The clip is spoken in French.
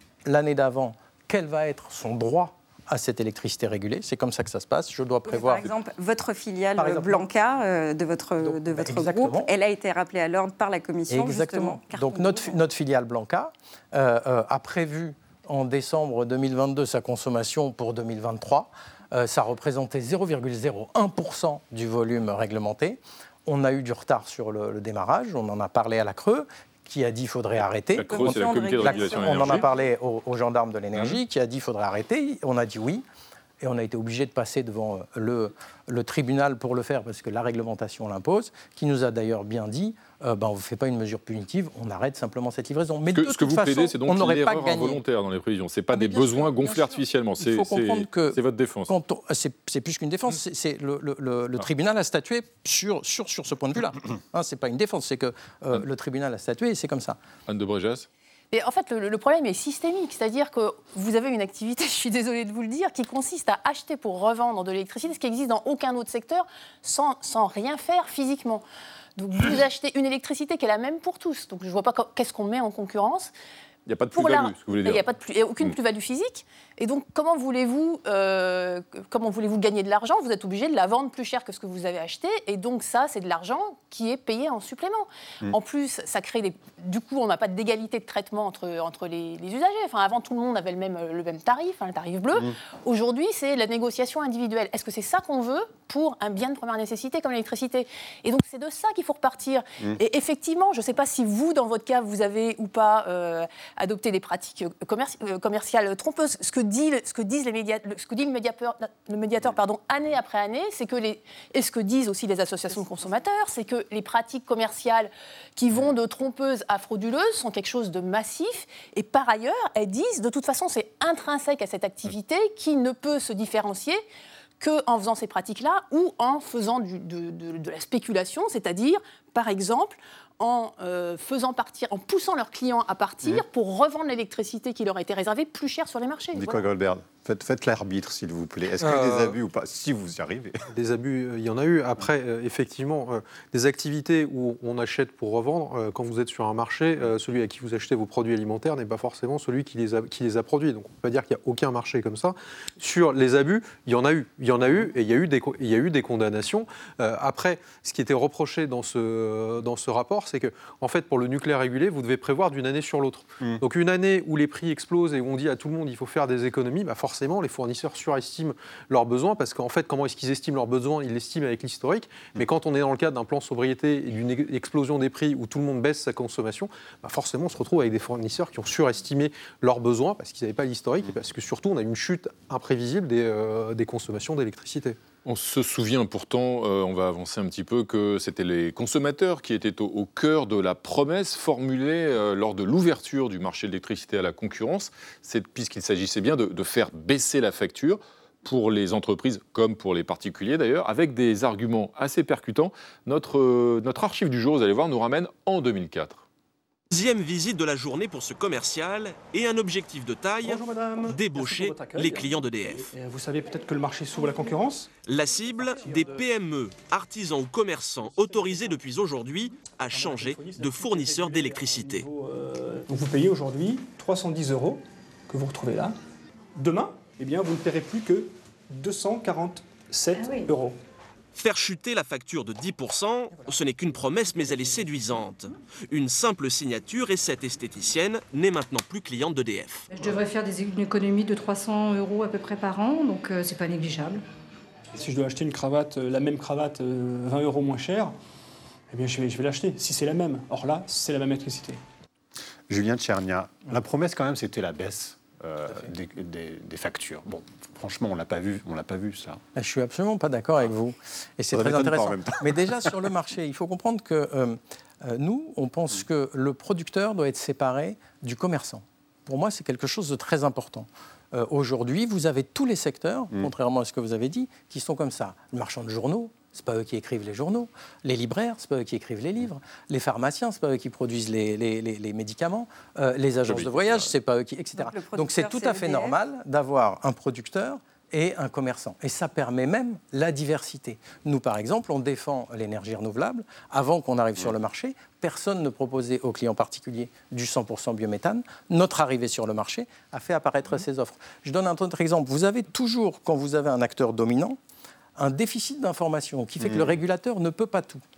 l'année d'avant quel va être son droit à cette électricité régulée. C'est comme ça que ça se passe. Je dois prévoir. Par exemple, votre filiale Blanca euh, de votre, de votre groupe, elle a été rappelée à l'ordre par la Commission. Exactement. Donc notre, notre filiale Blanca euh, euh, a prévu en décembre 2022 sa consommation pour 2023. ça représentait 0,01% du volume réglementé. On a eu du retard sur le, le, démarrage, on en a parlé à la Creux qui a dit qu'il faudrait arrêter. La c'est la comité de régulation On en a parlé aux, gendarmes de l'énergie, mmh. qui a dit qu'il faudrait arrêter. On a dit oui. Et on a été obligé de passer devant le, le, tribunal pour le faire, parce que la réglementation l'impose, qui nous a d'ailleurs bien dit euh, ben, on ne fait pas une mesure punitive, on arrête simplement cette livraison. Mais ce que, vous plaidez, c'est donc l'erreur involontaire dans les prévisions. Ce n'est pas des besoins gonflés artificiellement. C'est votre défense. C'est plus qu'une défense. C'est le, le, ah. tribunal a statué sur, sur, sur ce point de vue-là. Hein, ce n'est pas une défense, c'est que euh, le tribunal a statué et c'est comme ça. Anne de Bréjas et en fait, le, problème est systémique, c'est-à-dire que vous avez une activité, je suis désolée de vous le dire, qui consiste à acheter pour revendre de l'électricité, ce qui existe dans aucun autre secteur, sans, sans rien faire physiquement. Donc vous achetez une électricité qui est la même pour tous. Donc je ne vois pas qu'est-ce qu'on met en concurrence. Il n'y a pas de plus-value, ce que vous voulez dire. Il n'y a, pas de aucune hmm. plus-value physique. Et donc, comment voulez-vous euh, comment voulez-vous gagner de l'argent? Vous êtes obligé de la vendre plus cher que ce que vous avez acheté. Et donc, ça, c'est de l'argent qui est payé en supplément. Hmm. En plus, ça crée des. Du coup, on n'a pas d'égalité de traitement entre, entre les, usagers. Enfin, avant, tout le monde avait le même, le même tarif, hein, le tarif bleu. Hmm. Aujourd'hui, c'est la négociation individuelle. Est-ce que c'est ça qu'on veut pour un bien de première nécessité comme l'électricité? Et donc, c'est de ça qu'il faut repartir. Hmm. Et effectivement, je ne sais pas si vous, dans votre cas, vous avez ou pas euh, adopté des pratiques euh, commerciales trompeuses. Ce que ce que disent les ce que dit le médiateur, le médiateur pardon, année après année, c'est que et ce que disent aussi les associations de consommateurs, c'est que les pratiques commerciales qui vont de trompeuses à frauduleuses sont quelque chose de massif. Et par ailleurs, elles disent, de toute façon, c'est intrinsèque à cette activité qui ne peut se différencier qu'en faisant ces pratiques-là ou en faisant de, la spéculation, c'est-à-dire, par exemple, en euh, faisant partir, en poussant leurs clients à partir pour revendre l'électricité qui leur a été réservée plus cher sur les marchés. Quoi, Goldberg Faites, l'arbitre, s'il vous plaît. Est-ce qu'il y a des euh, abus ou pas Si vous y arrivez? Des abus, il y en a eu. Après, effectivement, des activités où on achète pour revendre, quand vous êtes sur un marché, celui à qui vous achetez vos produits alimentaires n'est pas forcément celui qui les a, qui les a produits. Donc on ne peut pas dire qu'il n'y a aucun marché comme ça. Sur les abus, il y en a eu. Il y en a eu et il y a eu des, il y a eu des condamnations. après, ce qui était reproché dans ce, dans ce rapport, c'est que, en fait, pour le nucléaire régulé, vous devez prévoir d'une année sur l'autre. Mmh. Donc une année où les prix explosent et où on dit à tout le monde il faut faire des économies, bah forcément les fournisseurs surestiment leurs besoins parce qu'en fait comment est-ce qu'ils estiment leurs besoins? Ils l'estiment avec l'historique. Mais quand on est dans le cadre d'un plan sobriété et d'une explosion des prix où tout le monde baisse sa consommation, bah forcément on se retrouve avec des fournisseurs qui ont surestimé leurs besoins parce qu'ils n'avaient pas l'historique et parce que surtout on a une chute imprévisible des, euh, des consommations d'électricité. On se souvient pourtant, euh, on va avancer un petit peu, que c'était les consommateurs qui étaient au, cœur de la promesse formulée euh, lors de l'ouverture du marché de l'électricité à la concurrence, puisqu'il s'agissait bien de, faire baisser la facture pour les entreprises comme pour les particuliers d'ailleurs, avec des arguments assez percutants. Notre, euh, notre archive du jour, vous allez voir, nous ramène en 2004. Deuxième visite de la journée pour ce commercial et un objectif de taille, débaucher les clients d'EDF. Vous savez peut-être que le marché s'ouvre à la concurrence La cible, des PME, artisans ou commerçants autorisés depuis aujourd'hui à changer de fournisseur d'électricité. Euh, vous payez aujourd'hui 310 euros que vous retrouvez là. Demain, eh bien, vous ne paierez plus que 247 ah euros. Faire chuter la facture de 10%, ce n'est qu'une promesse, mais elle est séduisante. Une simple signature et cette esthéticienne n'est maintenant plus cliente d'EDF. Je devrais faire des, une économie de 300 euros à peu près par an, donc euh, c'est pas négligeable. Si je dois acheter une cravate, euh, la même cravate, 20 euh, euros moins chère, eh bien je vais, je vais l'acheter, si c'est la même. Or là, c'est la même électricité. Julien Tchernia, la promesse quand même, c'était la baisse des, des, factures. Bon, Franchement, on l'a pas vu, on l'a pas vu ça. Je suis absolument pas d'accord avec vous, et c'est très intéressant. Mais déjà sur le marché, il faut comprendre que euh, euh, nous, on pense que le producteur doit être séparé du commerçant. Pour moi, c'est quelque chose de très important. Euh, aujourd'hui, vous avez tous les secteurs, mm. contrairement à ce que vous avez dit, qui sont comme ça. Le marchand de journaux, c'est pas eux qui écrivent les journaux. Les libraires, c'est pas eux qui écrivent les livres. Les pharmaciens, c'est pas eux qui produisent les, les, médicaments. Euh, les agences de voyage, c'est pas eux qui, etc. Donc c'est tout à fait normal d'avoir un producteur et un commerçant. Et ça permet même la diversité. Nous, par exemple, on défend l'énergie renouvelable. Avant qu'on arrive sur le marché, personne ne proposait aux clients particuliers du 100% biométhane. Notre arrivée sur le marché a fait apparaître ces offres. Je donne un autre exemple. Vous avez toujours, quand vous avez un acteur dominant, un déficit d'information qui fait que le mmh. régulateur ne peut pas tout.